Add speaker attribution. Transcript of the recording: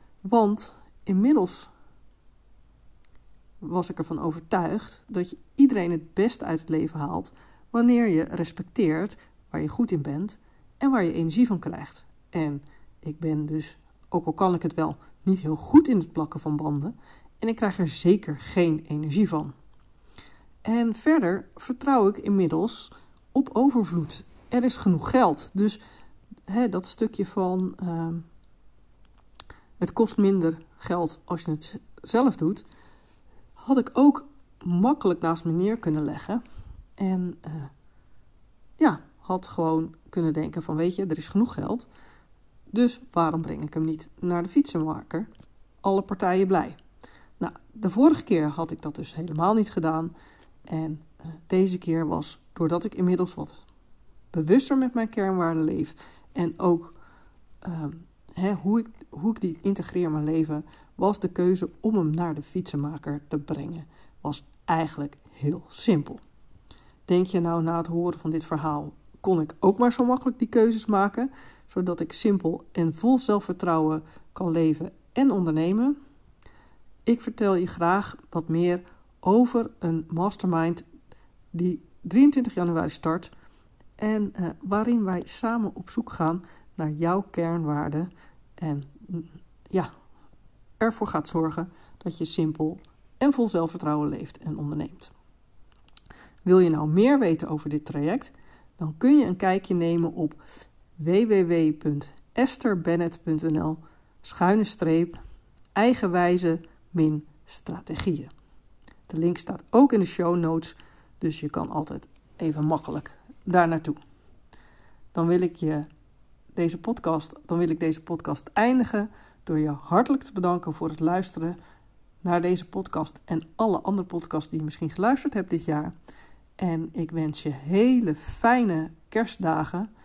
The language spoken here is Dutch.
Speaker 1: Want inmiddels was ik ervan overtuigd dat je iedereen het beste uit het leven haalt wanneer je respecteert waar je goed in bent en waar je energie van krijgt. En ik ben dus ook al kan ik het wel, niet heel goed in het plakken van banden en ik krijg er zeker geen energie van. En verder vertrouw ik inmiddels op overvloed. Er is genoeg geld. Dus hè, dat stukje van ehm, het kost minder geld als je het zelf doet, had ik ook makkelijk naast me neer kunnen leggen. En uh, ja, had gewoon kunnen denken van weet je, er is genoeg geld. Dus waarom breng ik hem niet naar de fietsenmaker? Alle partijen blij. Nou, de vorige keer had ik dat dus helemaal niet gedaan. En uh, deze keer was doordat ik inmiddels wat bewuster met mijn kernwaarden leef. En ook hè, hoe, ik, hoe ik die integreer in mijn leven. Was de keuze om hem naar de fietsenmaker te brengen. Was eigenlijk heel simpel. Denk je nou na het horen van dit verhaal, kon ik ook maar zo makkelijk die keuzes maken, zodat ik simpel en vol zelfvertrouwen kan leven en ondernemen? Ik vertel je graag wat meer over een mastermind die 23 januari start en uh, waarin wij samen op zoek gaan naar jouw kernwaarden en mm, ja, ervoor gaat zorgen dat je simpel en vol zelfvertrouwen leeft en onderneemt. Wil je nou meer weten over dit traject? Dan kun je een kijkje nemen op www.esterbennett.nl schuine streep eigenwijze min strategieën. De link staat ook in de show notes, dus je kan altijd even makkelijk daar naartoe. Dan wil ik je deze podcast, dan wil ik deze podcast eindigen door je hartelijk te bedanken voor het luisteren naar deze podcast en alle andere podcasts die je misschien geluisterd hebt dit jaar. En ik wens je hele fijne kerstdagen